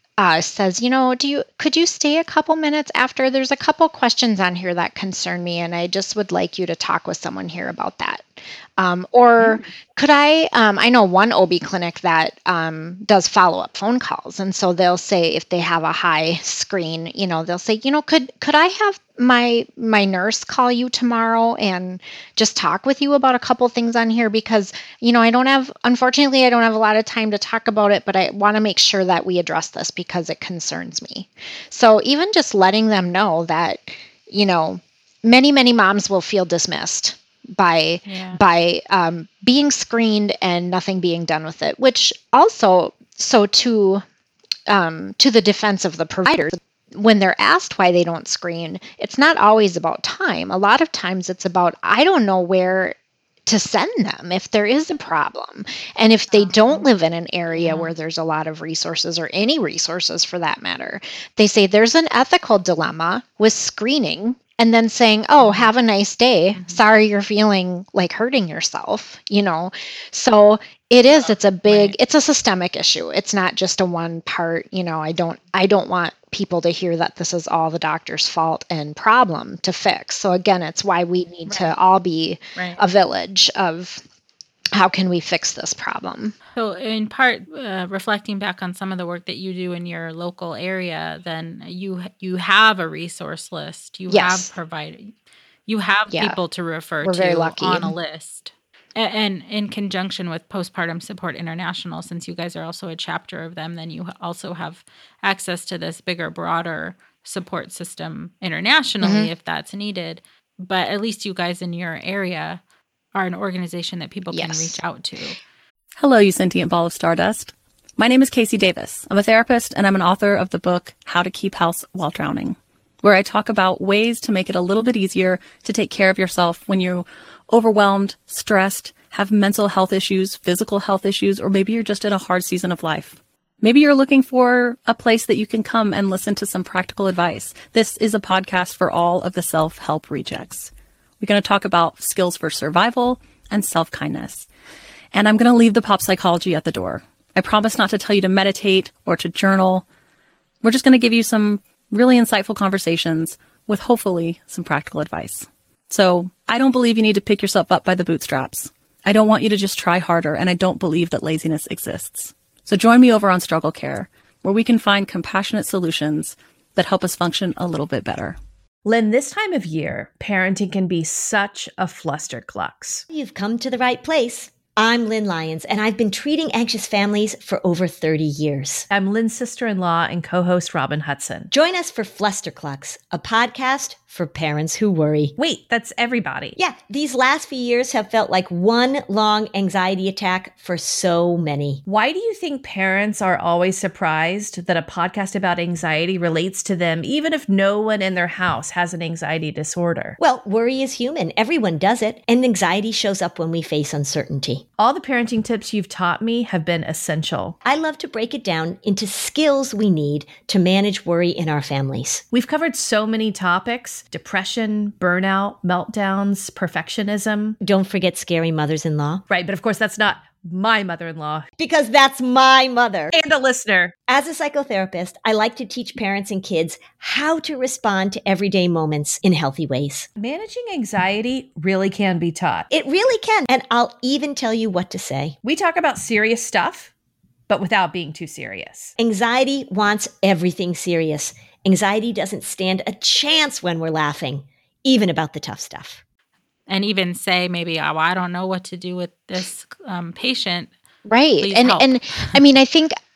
uh, says, you know, do you could you stay a couple minutes after? There's a couple questions on here that concern me, and I just would like you to talk with someone here about that. Um, or mm-hmm. could I? Um, I know one OB clinic that um, does follow up phone calls, and so they'll say if they have a high screen, you know, they'll say, you know, could could I have my my nurse call you tomorrow and just talk with you about a couple things on here because you know I don't have unfortunately I don't have a lot of time to talk about it, but I want to make sure that we address this because it concerns me. So even just letting them know that you know many many moms will feel dismissed by yeah. by um, being screened and nothing being done with it which also so to um, to the defense of the providers, when they're asked why they don't screen, it's not always about time. A lot of times it's about, I don't know where to send them if there is a problem. And if they don't live in an area where there's a lot of resources or any resources for that matter, they say there's an ethical dilemma with screening and then saying, "Oh, have a nice day. Mm-hmm. Sorry you're feeling like hurting yourself," you know. So it is it's a big right. it's a systemic issue. It's not just a one part, you know, I don't I don't want people to hear that this is all the doctor's fault and problem to fix. So again, it's why we need right. to all be right. a village of how can we fix this problem? So, in part, uh, reflecting back on some of the work that you do in your local area, then you you have a resource list. You yes. have provided, you have yeah. people to refer We're to on a list. And, and in conjunction with Postpartum Support International, since you guys are also a chapter of them, then you also have access to this bigger, broader support system internationally mm-hmm. if that's needed. But at least you guys in your area are an organization that people yes. can reach out to. Hello, you sentient ball of stardust. My name is KC Davis. I'm a therapist and I'm an author of the book How to Keep House While Drowning, where I talk about ways to make it a little bit easier to take care of yourself when you're overwhelmed, stressed, have mental health issues, physical health issues, or maybe you're just in a hard season of life. Maybe you're looking for a place that you can come and listen to some practical advice. This is a podcast for all of the self help rejects. We're going to talk about skills for survival and self kindness. And I'm going to leave the pop psychology at the door. I promise not to tell you to meditate or to journal. We're just going to give you some really insightful conversations with hopefully some practical advice. So I don't believe you need to pick yourself up by the bootstraps. I don't want you to just try harder, and I don't believe that laziness exists. So join me over on Struggle Care, where we can find compassionate solutions that help us function a little bit better. Lynn, this time of year, parenting can be such a flusterclux. You've come to the right place. I'm Lynn Lyons, and I've been treating anxious families for over 30 years. I'm Lynn's sister in law and co host Robin Hudson. Join us for Flusterclux, a podcast for parents who worry. Wait, that's everybody. Yeah, these last few years have felt like one long anxiety attack for so many. Why do you think parents are always surprised that a podcast about anxiety relates to them, even if no one in their house has an anxiety disorder? Well, worry is human. Everyone does it, and anxiety shows up when we face uncertainty. All the parenting tips you've taught me have been essential. I love to break it down into skills we need to manage worry in our families. We've covered so many topics depression, burnout, meltdowns, perfectionism. Don't forget scary mothers in law. Right, but of course, that's not my mother in law. Because that's my mother. And a listener. As a psychotherapist, I like to teach parents and kids how to respond to everyday moments in healthy ways. Managing anxiety really can be taught. It really can. And I'll even tell you what to say. We talk about serious stuff, but without being too serious. Anxiety wants everything serious. Anxiety doesn't stand a chance when we're laughing, even about the tough stuff. And even say maybe, oh, I don't know what to do with this um, patient. Right. Please and help. and I mean, I think